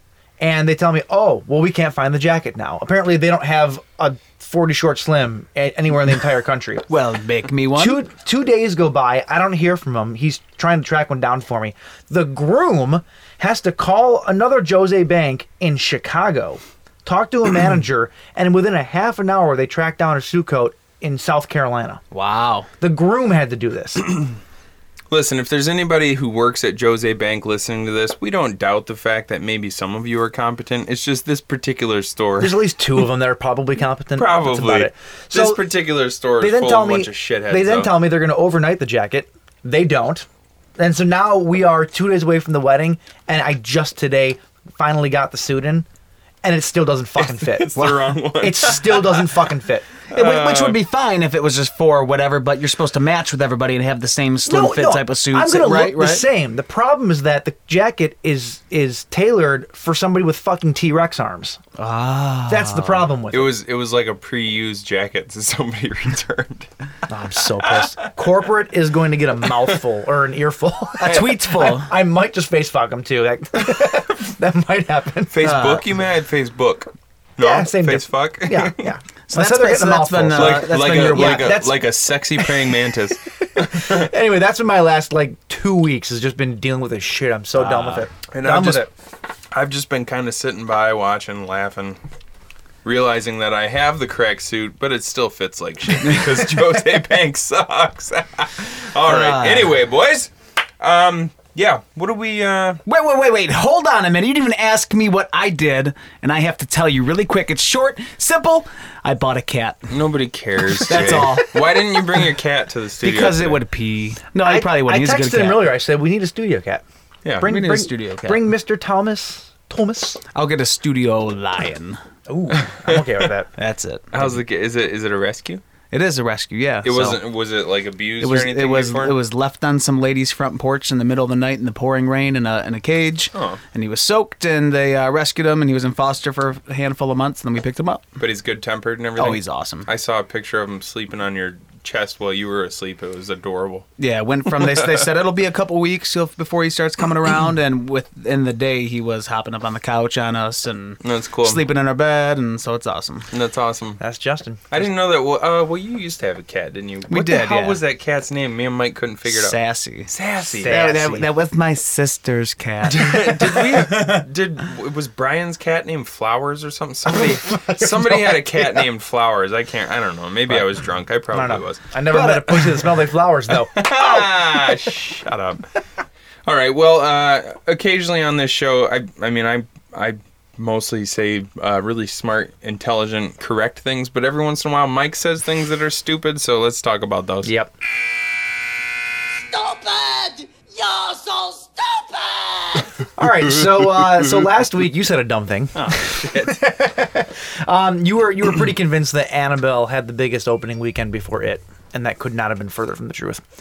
and they tell me, oh well, we can't find the jacket now. Apparently they don't have a 40 short slim a- anywhere in the entire country. Well, make me one. Two two days go by. I don't hear from him. He's trying to track one down for me. The groom has to call another Jose Bank in Chicago talked to a manager, and within a half an hour, they tracked down a suit coat in South Carolina. Wow. The groom had to do this. Listen, if there's anybody who works at Jose Bank listening to this, we don't doubt the fact that maybe some of you are competent. It's just this particular store. There's at least two of them that are probably competent. That's about Probably. it. So this particular store they is then full tell of a me bunch of shitheads. they then though. tell me they're going to overnight the jacket. They don't, and so now we are two days away from the wedding, and I just today finally got the suit in, and it still doesn't fucking fit. it's the wrong one. it still doesn't fucking fit. It- whi- Which would be fine if it was just for whatever, but you're supposed to match with everybody and have the same slim fit type of suits, I'm gonna right? look right? the same. The problem is that the jacket is is tailored for somebody with fucking T Rex arms. Ah, that's the problem with it it. was it was like a pre-used jacket that somebody returned. Oh, I'm so pissed. Corporate is going to get a mouthful or an earful. A tweet's full. I might just face fuck them too. That, that might happen. Facebook, you mad? Facebook. No, yeah, same face diff- fuck. Yeah, yeah. So that's been- so that's been, mouthful. uh, like that's like been a your- like yeah, a that's- like a sexy praying mantis. anyway, that's been my last like two weeks has just been dealing with this shit. I'm so done with it. Ah. and done I'm with just- it. I've just been kind of sitting by, watching, laughing, realizing that I have the correct suit, but it still fits like shit because Jose Bank sucks. All Ah. right. anyway, boys. Um. Yeah. What do we? Uh, Wait, wait, wait, wait. Hold on a minute. You didn't even ask me what I did, and I have to tell you really quick. It's short, simple. I bought a cat Nobody cares. That's Jay. all. Why didn't you bring your cat to the studio? because it today? would pee. No, I, probably wouldn't. I He's a good texted him cat. earlier. I said we need a studio cat. Yeah. Bring Bring need a bring, studio cat. Bring Mr. Thomas. Thomas. I'll get a studio lion. Ooh, I'm okay with that. That's it. How's the? ca- Is it? Is it a rescue? It is a rescue. Yeah. Oh. It so- wasn't. Was it like abused It was. or anything? It was. before? It was left on some lady's front porch in the middle of the night in the pouring rain in a in a cage. Oh. And he was soaked, and they uh, rescued him, and he was in foster for a handful of months, and then we picked him up. But he's good tempered and everything. Oh, he's awesome. I saw a picture of him sleeping on your chest while you were asleep. It was adorable. Yeah, went from they, they said it'll be a couple weeks he'll- before he starts coming around, and within the day he was hopping up on the couch on us and That's cool. sleeping in our bed, and so it's awesome. That's awesome. That's Justin. I didn't know that. Well, uh, well, you used to have a cat, didn't you? We what The did, hell yeah. was that cat's name? Me and Mike couldn't figure it out. Sassy. Sassy. Sassy. That, that- that was my sister's cat. Did was Brian's cat named Flowers or something? Somebody, somebody had a cat named Flowers. I can't. I don't know. Maybe I was drunk. I I probably don't know. was. I never met a pussy that smelled like flowers though. ah, shut up. All right. Well, uh, occasionally on this show, I, I mean, I, I mostly say uh, really smart, intelligent, correct things, but every once in a while, Mike says things that are stupid. So let's talk about those. yep. Stupid! You're so stupid! All right, so uh, so last week you said a dumb thing. um, you were you were pretty convinced that Annabelle had the biggest opening weekend before it, and that could not have been further from the truth.